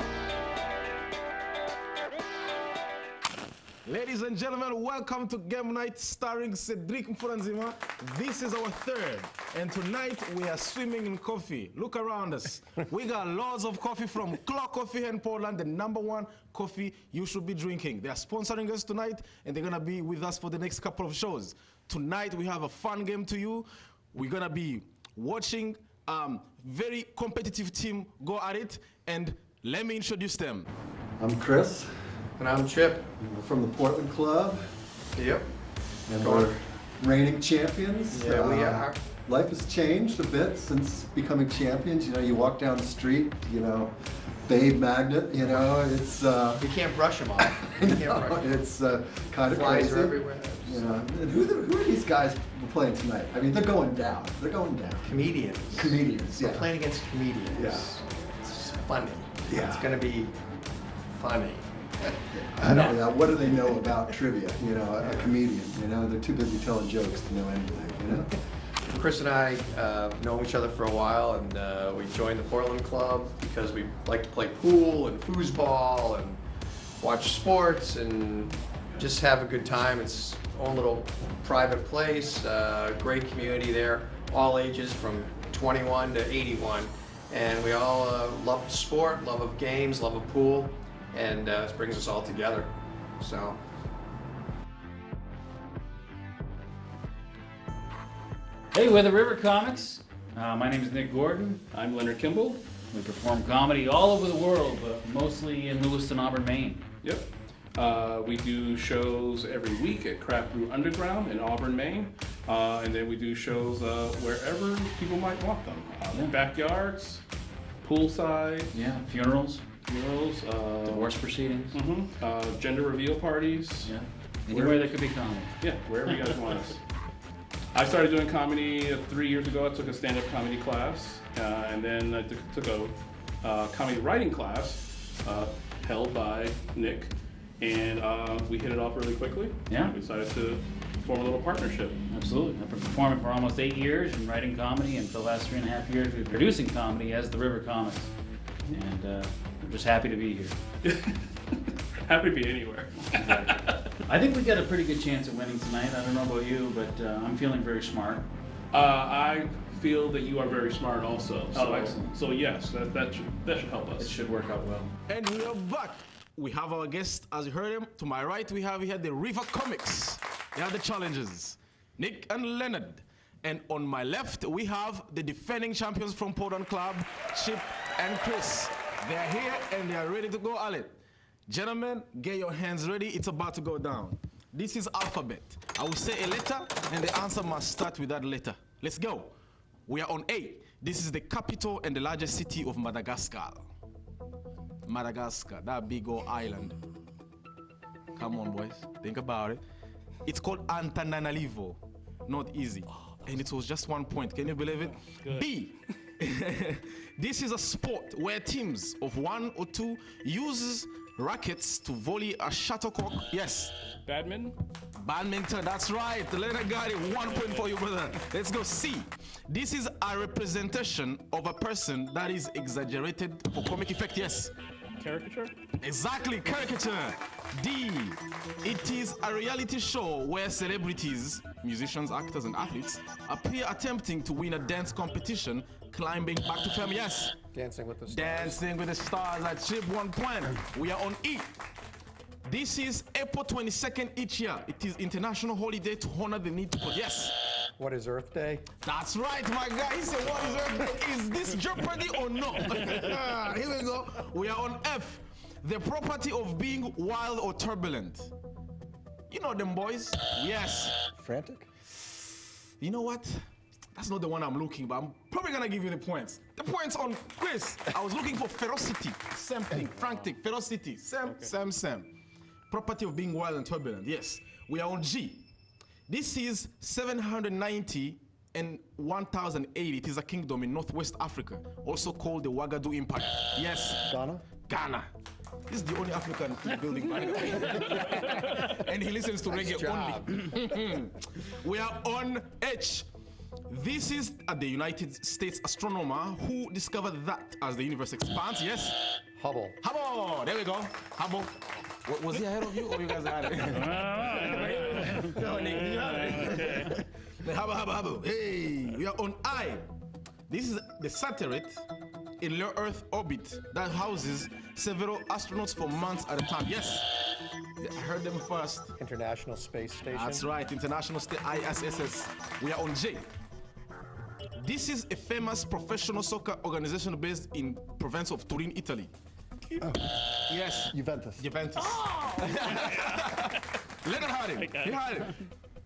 Ladies and gentlemen, welcome to Game Night starring Cedric Mfuranzima. This is our third, and tonight we are swimming in coffee. Look around us. We got lots of coffee from Clock Coffee in Portland, the number one coffee you should be drinking. They are sponsoring us tonight, and they're gonna be with us for the next couple of shows. Tonight we have a fun game to you. We're gonna be watching um, very competitive team go at it, and let me introduce them. I'm Chris. And I'm Chip. We're from the Portland Club, Yep. and we're reigning champions. Yeah, we Uh, are. Life has changed a bit since becoming champions. You know, you walk down the street, you know, Babe Magnet. You know, it's uh, You can't brush them off. you can't know, brush 'em. it's uh, kind of Flies crazy. everywhere. You know, and who, the, who are these guys we're playing tonight? I mean, they're going down. They're going down. Comedians. Comedians, We're yeah. playing against comedians. Yeah. It's funny. Yeah. It's gonna be funny. I don't know. What do they know about trivia? You know, a, a comedian. You know, they're too busy telling jokes to know anything. You know. Chris and I uh, know each other for a while, and uh, we joined the Portland Club because we like to play pool and foosball and watch sports and just have a good time. It's own little private place, uh, great community there, all ages from 21 to 81, and we all uh, love sport, love of games, love of pool, and uh, it brings us all together. So. Hey, we're the River Comics. Uh, my name is Nick Gordon. I'm Leonard Kimball. We perform comedy all over the world, but mostly in Lewiston, Auburn, Maine. Yep. Uh, we do shows every week at Craft Brew Underground in Auburn, Maine. Uh, and then we do shows uh, wherever people might want them. Uh, Yeah. Backyards, poolside, Yeah, funerals, funerals, uh, divorce proceedings. mhm, uh, gender reveal parties. Yeah, anywhere there could be comedy. Yeah, wherever you guys want us. I started doing comedy uh, three years ago. I took a stand-up comedy class, uh, and then I took, took a uh, comedy writing class uh, held by Nick, and uh, we hit it off really quickly. Yeah. We decided to form a little partnership. Absolutely. I've been performing for almost eight years and writing comedy, and for the last three and a half years, we've been producing comedy as the River Comics. And uh, just happy to be here. Happy to be anywhere. I think we got a pretty good chance of winning tonight. I don't know about you, but uh, I'm feeling very smart. uh, I feel that you are very smart, also. Oh, So, excellent. So yes, that, that should that should help us. It should work out well. And we are back. We have our guest, as you heard him. To my right, we have here the River Comics. They are the challengers, Nick and Leonard. And on my left, we have the defending champions from Portland Club, Chip and Chris. They are here and they are ready to go at it. Gentlemen, get your hands ready. It's about to go down. This is alphabet. I will say a letter, and the answer must start with that letter. Let's go. We are on A. This is the capital and the largest city of Madagascar. Madagascar, that big old island. Come on, boys, think about it. It's called Antananarivo. Not easy. And it was just one point. Can you believe it? B. this is a sport where teams of one or two uses rackets to volley a shuttlecock. Yes, Badminton. Badminton, that's right. Leonard got it. One point for you, brother. Let's go. C. This is a representation of a person that is exaggerated for comic effect. Yes. Caricature. Exactly, caricature. D. It is a reality show where celebrities, musicians, actors, and athletes appear attempting to win a dance competition, climbing back to fame. Yes. Dancing with the Stars. Dancing with the stars at Chip One Point. We are on E. This is April 22nd each year. It is international holiday to honor the need to put. Yes. What is Earth Day? That's right, my guy. He said, what is Earth Day? Is this Jeopardy or no? Here we go. We are on F. The property of being wild or turbulent. You know them boys? Yes. Frantic. You know what? That's not the one I'm looking, but I'm probably gonna give you the points. The points on Chris. I was looking for ferocity. Same thing. Frantic, ferocity. Same, same, same. Property of being wild and turbulent. Yes. We are on G. This is 790 and 1080. It is a kingdom in northwest Africa, also called the Wagadu Empire. Yes. Ghana. Ghana. This is the only African in the building, by the way. and he listens to reggae job. only. we are on H. This is uh, the United States astronomer who discovered that as the universe expands. Yes, Hubble. Hubble. There we go. Hubble. Wa- Was he ahead of you, or you guys had it? No, you. Hubble, Hubble, Hubble. Hey, we are on I. This is the satellite in low Earth orbit that houses several astronauts for months at a time. Yes, I heard them first. International Space Station. That's right, International State ISSS. We are on J. This is a famous professional soccer organization based in province of Turin, Italy. Oh. Yes, Juventus. Juventus. Oh! Let it had it. He had it.